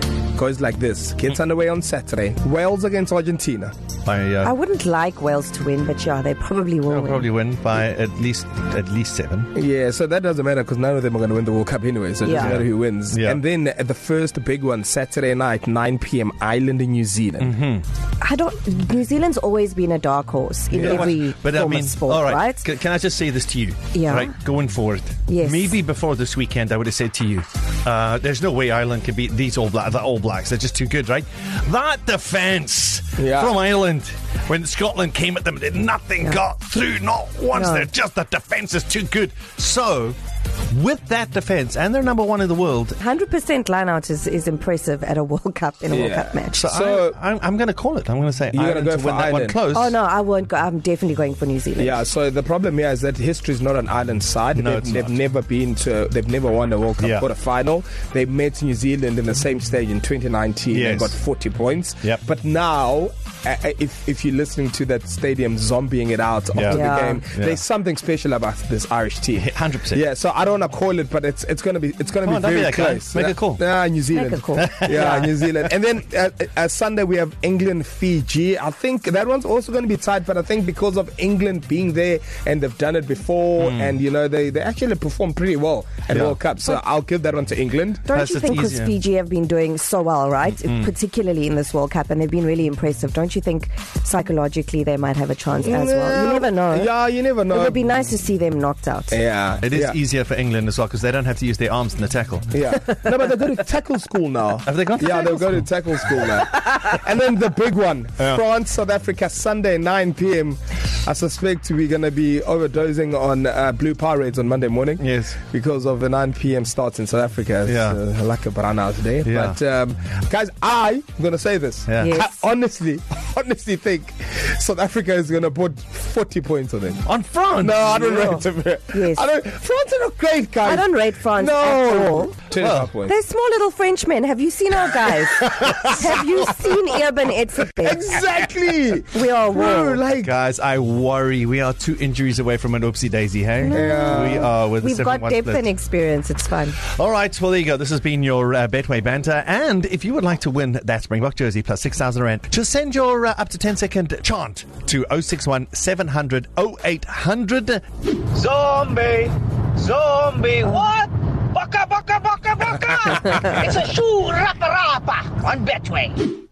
goes like this Hmm. gets underway on Saturday Wales against Argentina. By, uh, I wouldn't like Wales to win, but yeah, they probably will. They'll win. probably win by at least at least seven. Yeah, so that doesn't matter because none of them are going to win the World Cup anyway. So it doesn't Yeah. matter who wins. Yeah. And then uh, the first big one, Saturday night, 9 p.m., Ireland and New Zealand. I don't. New Zealand's always been a dark horse in every but I form mean, of sport, all right. right? Can, can I just say this to you? Yeah. Right, going forward. Yes. Maybe before this weekend, I would have said to you, uh, "There's no way Ireland can beat these All Blacks. The All Blacks, they're just too good, right?" That defence Yeah. from Ireland when Scotland came at them, nothing got through, not once. No. They're just the defence is too good. So, with that defence, and they're number one in the world. Hundred percent line out is, is impressive at a World Cup in a World Yeah. Cup match. So, uh, So- I, I'm, I'm going to call it. I'm going to say You're gonna Ireland go to for win that one Ireland. close. oh no, I won't go. I'm definitely going for New Zealand. Yeah, so the problem here is that history is not an island side. No, they've, it's they've not. never been to, they've never won a World Cup Yeah. quarterfinal. They met New Zealand in the same stage in 2019 Yes. and got 40 points. Yep. But now, uh, uh, if, if you're listening to that stadium zombying it out Yeah. after Yeah. the game, Yeah. there's something special about this Irish team. 100%. Yeah, so I don't want to call it, but it's it's gonna be it's gonna Come on, be don't be very that guy. close. Make yeah. a call. Yeah, Ah, New Zealand. a call. yeah, New Zealand. And then uh, uh, Sunday we have England Fiji. I think that one's also going to be tight, but I think because of England being there and they've done it before, and you know they they actually performed pretty well at Hmm. Yeah. World Cup. So I'll give that one to England. Don't That's you it think because easier. Mm-hmm. Fiji have been doing so well, right? Particularly in this World Cup, and they've been really impressive. Don't you think psychologically they might have a chance as well? You never know. Yeah, you never It know. would be nice to see them knocked out. yeah, It is yeah. easier for England as well because they don't have to use their arms in the tackle. Yeah. No, but they go to tackle school now. Have they gone to Yeah, tackle they've gone to tackle school now. and then the big one Yeah. France, South Africa, Sunday, 9 p.m. I suspect we're going to be overdosing on uh, Blue Pirates on Monday morning. Yes. Because of the 9 p.m. starts in South Africa. It's, Yeah. uh, like a banana today. Yeah. But, um, guys, I, I'm going to say this. Yeah. Yes. I honestly, honestly think South Africa is going to put 40 points on it. On France? No, I don't Yeah. rate them. Yes. I don't, France are not great, guys. I don't rate France at all. No. Well, Well, points. They're small little Frenchmen. Have you seen our guys? Have you seen Urban Edford? Exactly. We are Bro, war. like Guys, I worry. We are two injuries away from an oopsie daisy, hey? Yeah. We are with a We've got 7-1 depth split. and experience. It's fun. All right, well, there you go. This has been your uh, Betway banter. And if you would like to win that Springbok jersey plus 6,000 Rand, just send your uh, up to 10 second chant to 061 700 0800. Zombie! Zombie! What? Baka, baka, baka, baka! it's a shoe rapper rapper on Betway.